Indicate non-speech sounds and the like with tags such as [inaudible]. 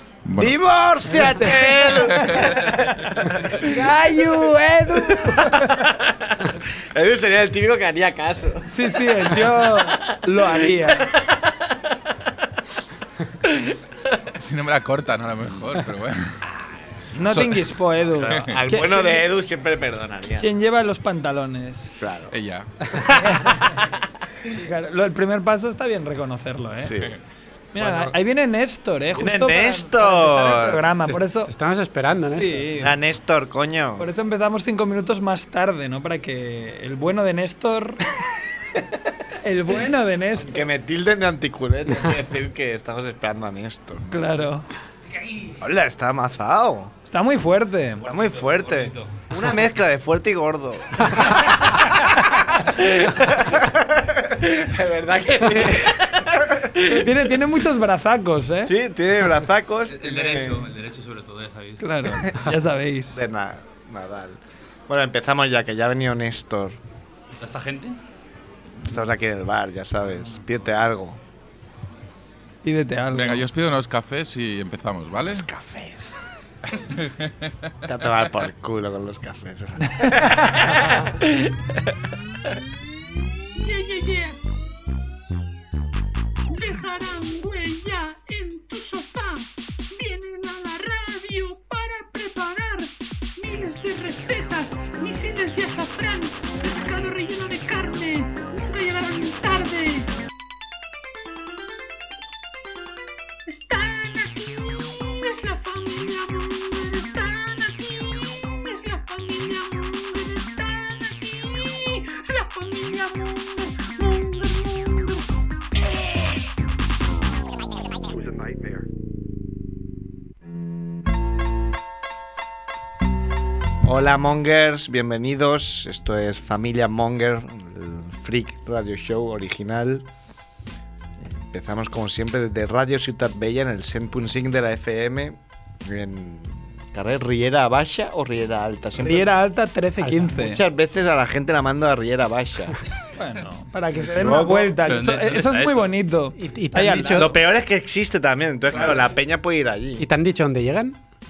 [laughs] Bueno, ¡Divórciate! ¡Cayu, Edu! Edu sería el típico que haría [laughs] caso. Sí, sí, el tío lo haría. [laughs] si no me la cortan a lo mejor, pero bueno. [laughs] No So- te enguispo, Edu. [laughs] Al ¿Qui- bueno quién- de Edu siempre perdonaría. ¿Quién lleva los pantalones? Claro. Ella. [laughs] Claro, lo- el primer paso está bien reconocerlo, ¿eh? Sí. Mira, Bueno. ahí viene Néstor, ¿eh? Viene Justo para- para Néstor. empezar el programa, por eso... Te estabas esperando, ¿no? Sí. A Néstor, coño. Por eso empezamos cinco minutos más tarde, ¿no? Para que el bueno de Néstor. [laughs] el bueno de Néstor. Que me tilden de anticulete. Hay que decir que estamos esperando a Néstor. Claro. Hola, está amazado. Está muy fuerte. Está muy fuerte. Una mezcla de fuerte y gordo. de verdad que sí. Tiene, tiene muchos brazacos, ¿eh? [laughs] Sí, [laughs] tiene brazacos. El derecho, el derecho sobre todo, ya sabéis. Claro, ya [laughs] sabéis. De na- Nadal. Bueno, empezamos ya, que ya ha venido Néstor. ¿Toda esta gente? Estamos aquí en el bar, ya sabes. Pídete algo. Pídete algo. Venga, yo os pido unos cafés y empezamos, ¿vale? Cafés. Te va a tomar por culo con los cafés. Yeah, yeah, yeah. Dejarán huella en tu sofá. Vienen a la radio para preparar miles de recetas, misiles de azafrán, pescado relleno de carne. Nunca llegarán tarde. Están aquí, es la familia Munger. Están aquí, es la familia Munger. Están aquí, es la familia Munger. Munger, Munger. Hola Mongers, bienvenidos. Esto es Familia Monger, el Freak Radio Show original. Empezamos como siempre desde Radio Ciutat Bella en el 100.5 de la FM. En carrer Riera Baixa o Riera Alta. Siempre- Riera Alta 1315. Muchas veces a la gente la mando a [laughs] Riera Baixa. Bueno, para que se den Luego- una vuelta. Pero Eso, ¿dónde- dónde eso es está muy eso? bonito. Y- y te Ahí han al dicho- lado. Lo peor es que existe también, entonces claro, la peña puede ir ¿Y allí. te han dicho dónde llegan?